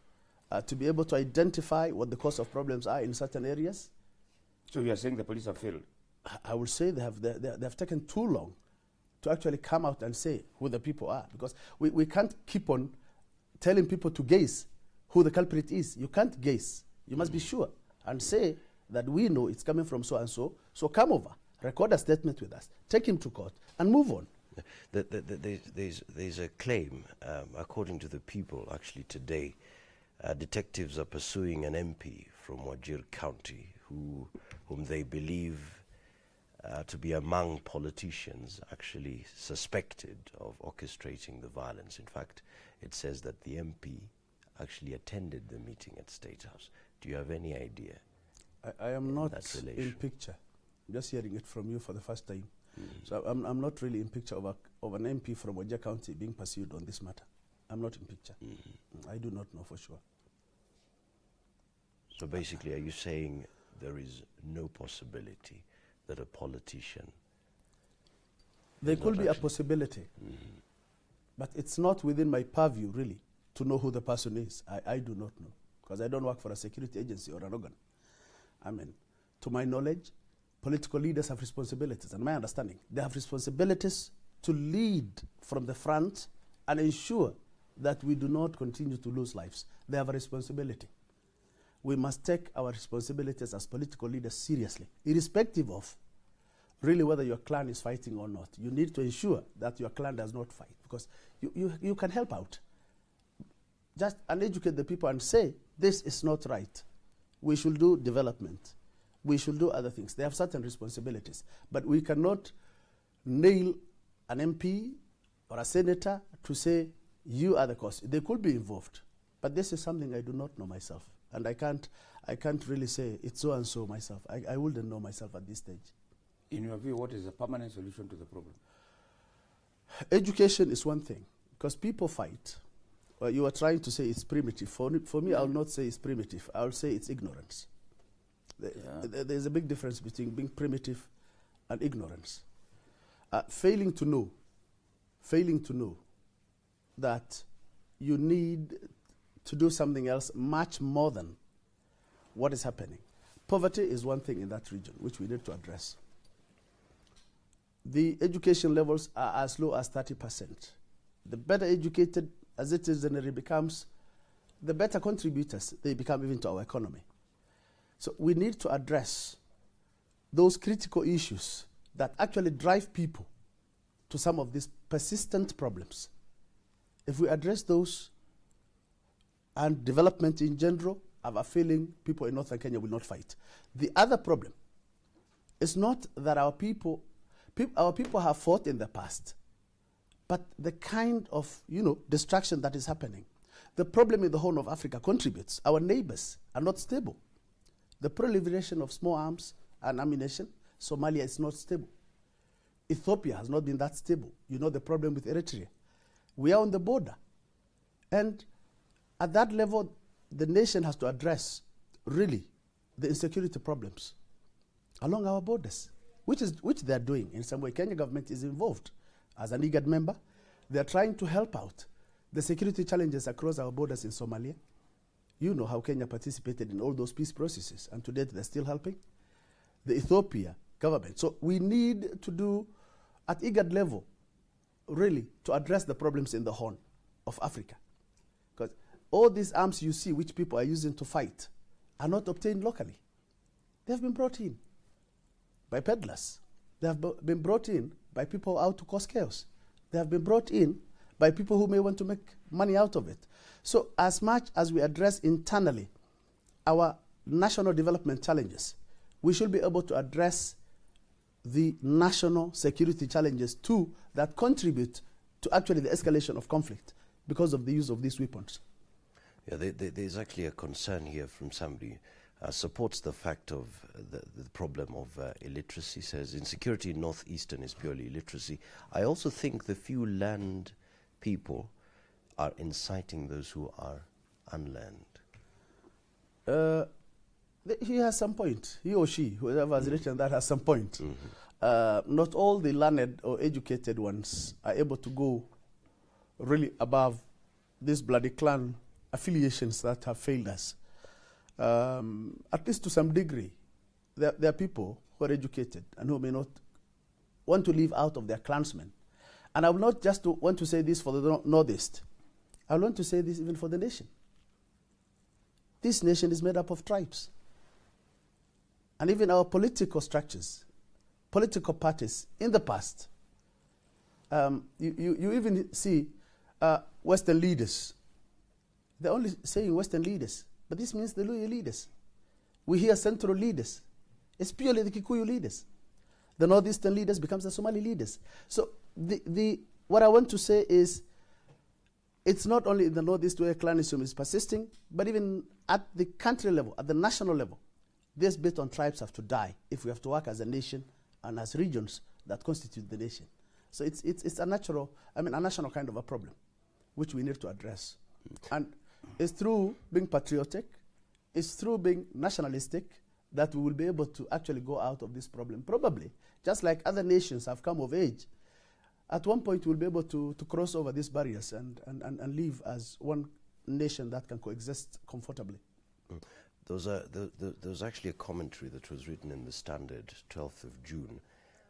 uh, to be able to identify what the cause of problems are in certain areas. So you are saying the police have failed? I would say they have, they, they have taken too long to actually come out and say who the people are because we, we can't keep on telling people to guess who the culprit is. You can't guess. You must be sure and say that we know it's coming from so and so. So come over, record a statement with us, take him to court, and move on. The, the, the, there's, there's, there's, a claim, um, according to the people, actually today, uh, detectives are pursuing an MP from Wajir County who, whom they believe uh, to be among politicians actually suspected of orchestrating the violence. In fact, it says that the MP actually attended the meeting at State House. Do you have any idea? I, I am not in picture. I'm just hearing it from you for the first time. Mm -hmm. So I'm, I'm not really in picture of, a, of an MP from Wajir County being pursued on this matter. I'm not in picture. Mm -hmm. I do not know for sure. So basically, are you saying there is no possibility that a politician. There could be a possibility, mm -hmm. but it's not within my purview, really, to know who the person is. I, I do not know, because I don't work for a security agency or an organ. I mean, to my knowledge, political leaders have responsibilities, and my understanding, they have responsibilities to lead from the front and ensure that we do not continue to lose lives. They have a responsibility we must take our responsibilities as political leaders seriously, irrespective of really whether your clan is fighting or not. You need to ensure that your clan does not fight because you, you, you can help out. Just uneducate the people and say, this is not right. We should do development. We should do other things. They have certain responsibilities. But we cannot nail an MP or a senator to say, you are the cause. They could be involved. But this is something I do not know myself. And I can't, I can't really say it's so and so myself. I, I wouldn't know myself at this stage. In your view, what is the permanent solution to the problem? Education is one thing, because people fight. Well, you are trying to say it's primitive. For, for me, I'll not say it's primitive. I'll say it's ignorance. Yeah. There's a big difference between being primitive and ignorance. Uh, failing to know, failing to know that you need to do something else much more than what is happening. Poverty is one thing in that region which we need to address. The education levels are as low as 30%. The better educated a citizenry becomes, the better contributors they become even to our economy. So we need to address those critical issues that actually drive people to some of these persistent problems. If we address those, and development in general, I have a feeling people in northern Kenya will not fight. The other problem is not that our people, our people have fought in the past, but the kind of you know destruction that is happening. The problem in the Horn of Africa contributes. Our neighbors are not stable. The proliferation of small arms and ammunition, Somalia is not stable. Ethiopia has not been that stable. You know the problem with Eritrea. We are on the border. And at that level, the nation has to address really the insecurity problems along our borders, which, is, which they are doing in some way. Kenya government is involved as an IGAD member. They are trying to help out the security challenges across our borders in Somalia. You know how Kenya participated in all those peace processes, and to date they're still helping. The Ethiopia government. So we need to do at IGAD level, really, to address the problems in the Horn of Africa. All these arms you see, which people are using to fight, are not obtained locally. They have been brought in by peddlers. They have been brought in by people out to cause chaos. They have been brought in by people who may want to make money out of it. So, as much as we address internally our national development challenges, we should be able to address the national security challenges too that contribute to actually the escalation of conflict because of the use of these weapons. Yeah, they, they, there's actually a concern here from somebody uh, supports the fact of the, the problem of uh, illiteracy. Says insecurity in northeastern is purely illiteracy. I also think the few land people are inciting those who are unlearned. Uh, he has some point. He or she, whoever has written that, has some point. Mm-hmm. Uh, not all the learned or educated ones are able to go really above this bloody clan affiliations that have failed us. Um, at least to some degree, there, there, are people who are educated and who may not want to live out of their clansmen. And I will not just to want to say this for the Northeast. I want to say this even for the nation. This nation is made up of tribes. And even our political structures, political parties in the past, um, you, you, you, even see uh, Western leaders they're only saying Western leaders, but this means the Luo leaders. We hear Central leaders. It's purely the Kikuyu leaders. The Northeastern leaders becomes the Somali leaders. So the, the, what I want to say is it's not only in the Northeast where clanism is persisting, but even at the country level, at the national level, this bit on tribes have to die if we have to work as a nation and as regions that constitute the nation. So it's, it's, it's a natural, I mean, a national kind of a problem, which we need to address. And it's through being patriotic, it's through being nationalistic that we will be able to actually go out of this problem. Probably, just like other nations have come of age, at one point we'll be able to, to cross over these barriers and, and, and, and live as one nation that can coexist comfortably. Mm. There, was a, the, the, there actually a commentary that was written in the Standard, 12th of June,